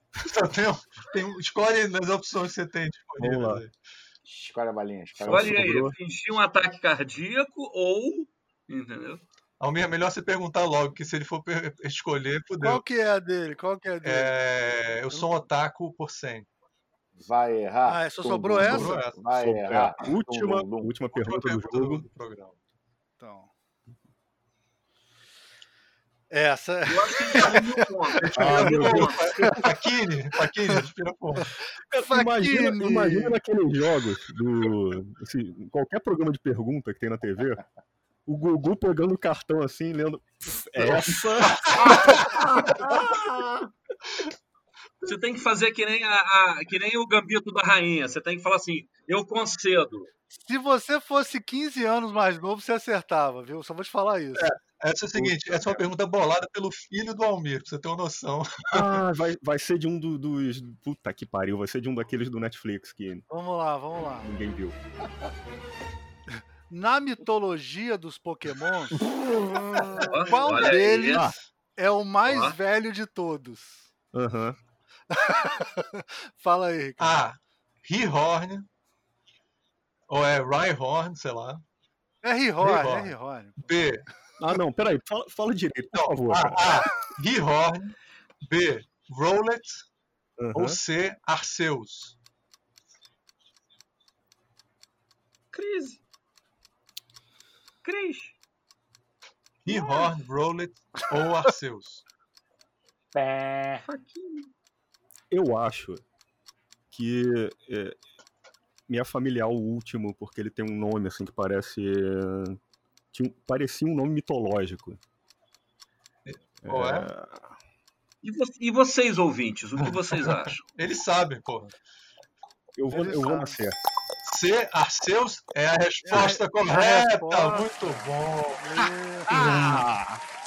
Só tem, um, tem- escolhe nas opções que você tem Vamos disponíveis. aí. Escolha a balinha, escolhe a Escolhe balinha. aí. sobrou. Fingir um ataque cardíaco ou. Entendeu? Almir, é melhor você perguntar logo, que se ele for per- escolher, fudeu. Qual que é a dele? Qual que é a dele? É, eu sou um otaku por 100. Vai errar. Ah, só sobrou essa? Sobrou essa. Vai Sobre- é, errar. última, Dum, dum, dum. Última última pergunta do pergunta do- jogo. do programa. Então. Essa Eu acho que ele perdeu um ponto. Ah, Ele meu perdeu um ponto. Paquini, Paquini, respira fundo. Imagina, Faquini. imagina naqueles jogos do. assim, qualquer programa de pergunta que tem na TV, o Gugu pegando o cartão é assim, lendo. "Pff, Essa. Você tem que fazer que nem, a, a- que nem o gambito da rainha. Você tem que falar assim: eu concedo. Se você fosse 15 anos mais novo, você acertava, viu? Só vou te falar isso. Essa é a seguinte, essa é uma pergunta bolada pelo filho do Almir, pra você ter uma noção. Ah, vai, vai ser de um do- dos. Puta que pariu, vai ser de um daqueles do Netflix que Vamos lá, vamos lá. ninguém viu. Na mitologia dos Pokémon, Ó, qual olha aí. deles é o mais Ó. velho de todos? Aham. Fala aí, Ricardo. A. Rihorn. Ou é Rhyhorn, sei lá. Ah, É Rihorn, é Rihorn. Rihorn. B. Ah, não, peraí, fala, fala direito, por favor. A. a Rihorn. B. Rowlet. Aham. Ou C. Arceus. Cris. Cris. Hum. Rihorn, Rowlet ou Arceus. Eu acho que é, minha familiar o último, porque ele tem um nome assim que parece. é, tinha um- parecia um nome mitológico. Qual é? E, vo- e vocês, ouvintes, o que vocês acham? Eles sabem, porra. Eu vou, Ele eu vou sabe. nascer. C. Arceus é a resposta correta. resposta. Muito bom. Ah!